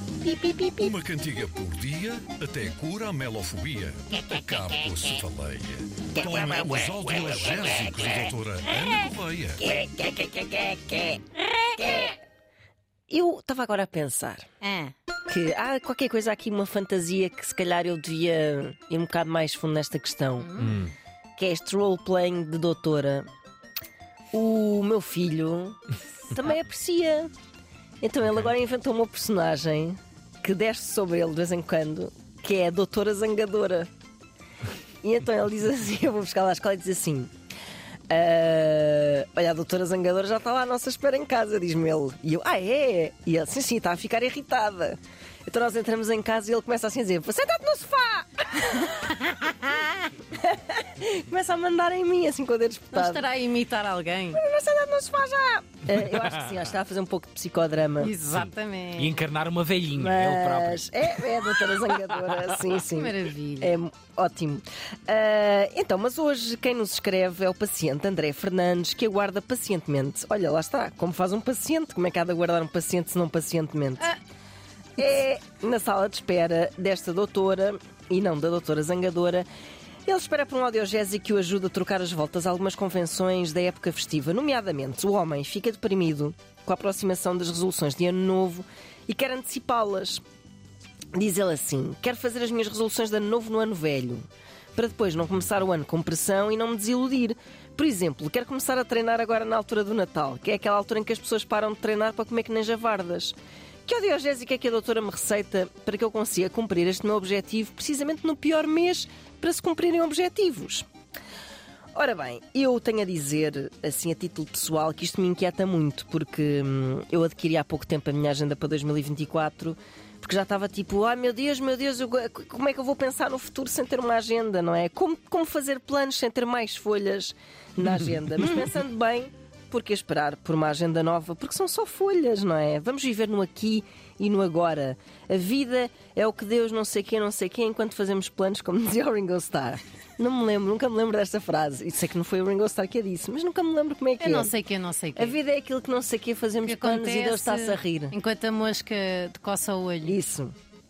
Uma cantiga por dia até cura a melofobia. Acabe com a cefaleia. Tome os audiogésicos da doutora Ana Correia. Eu estava agora a pensar Ah, que há qualquer coisa aqui, uma fantasia que se calhar eu devia ir um bocado mais fundo nesta questão. Que é este role-playing de doutora. O meu filho também aprecia. Então ele agora inventou uma personagem que desce sobre ele de vez em quando, que é a Doutora Zangadora. E então ele diz assim: Eu vou buscar lá à escola e diz assim. "Ah, olha, a doutora Zangadora já está lá à nossa espera em casa, diz-me ele. E eu, ah, é? E ele, sim, sim, está a ficar irritada. Então nós entramos em casa e ele começa assim a dizer: senta-te no sofá! começa a mandar em mim, assim com o dedo não espetado. estará a imitar alguém? Mas senta-te no sofá já! Eh, eu acho que sim, acho que está a fazer um pouco de psicodrama. Exatamente. E encarnar uma velhinha, ele próprio. Mas é, é a doutora Zangadora, sim, sim. Que maravilha. É ótimo. Ah, então, mas hoje quem nos escreve é o paciente André Fernandes, que aguarda pacientemente. Olha, lá está, como faz um paciente, como é que há de aguardar um paciente se não pacientemente? É na sala de espera desta doutora, e não da doutora Zangadora. Ele espera por um audiogésico que o ajude a trocar as voltas a algumas convenções da época festiva, nomeadamente o homem fica deprimido com a aproximação das resoluções de ano novo e quer antecipá-las. Diz ele assim: Quero fazer as minhas resoluções de ano novo no ano velho, para depois não começar o ano com pressão e não me desiludir. Por exemplo, quero começar a treinar agora na altura do Natal, que é aquela altura em que as pessoas param de treinar para comer que nem javardas. Que audiogésica é que a doutora me receita para que eu consiga cumprir este meu objetivo precisamente no pior mês para se cumprirem objetivos? Ora bem, eu tenho a dizer, assim a título pessoal, que isto me inquieta muito, porque hum, eu adquiri há pouco tempo a minha agenda para 2024, porque já estava tipo, ai meu Deus, meu Deus, eu- como é que eu vou pensar no futuro sem ter uma agenda, não é? Como, como fazer planos sem ter mais folhas na agenda? Mas pensando bem, por que esperar por uma agenda nova? Porque são só folhas, não é? Vamos viver no aqui e no agora. A vida é o que Deus não sei quem, não sei quem, enquanto fazemos planos, como dizia o Ringo Starr. Não me lembro, nunca me lembro desta frase. E sei que não foi o Ringo Starr que a disse, mas nunca me lembro como é que Eu é. não sei que, eu não sei que. A vida é aquilo que não sei que fazemos que planos e Deus está-se a rir. Enquanto a mosca te coça o olho. Isso.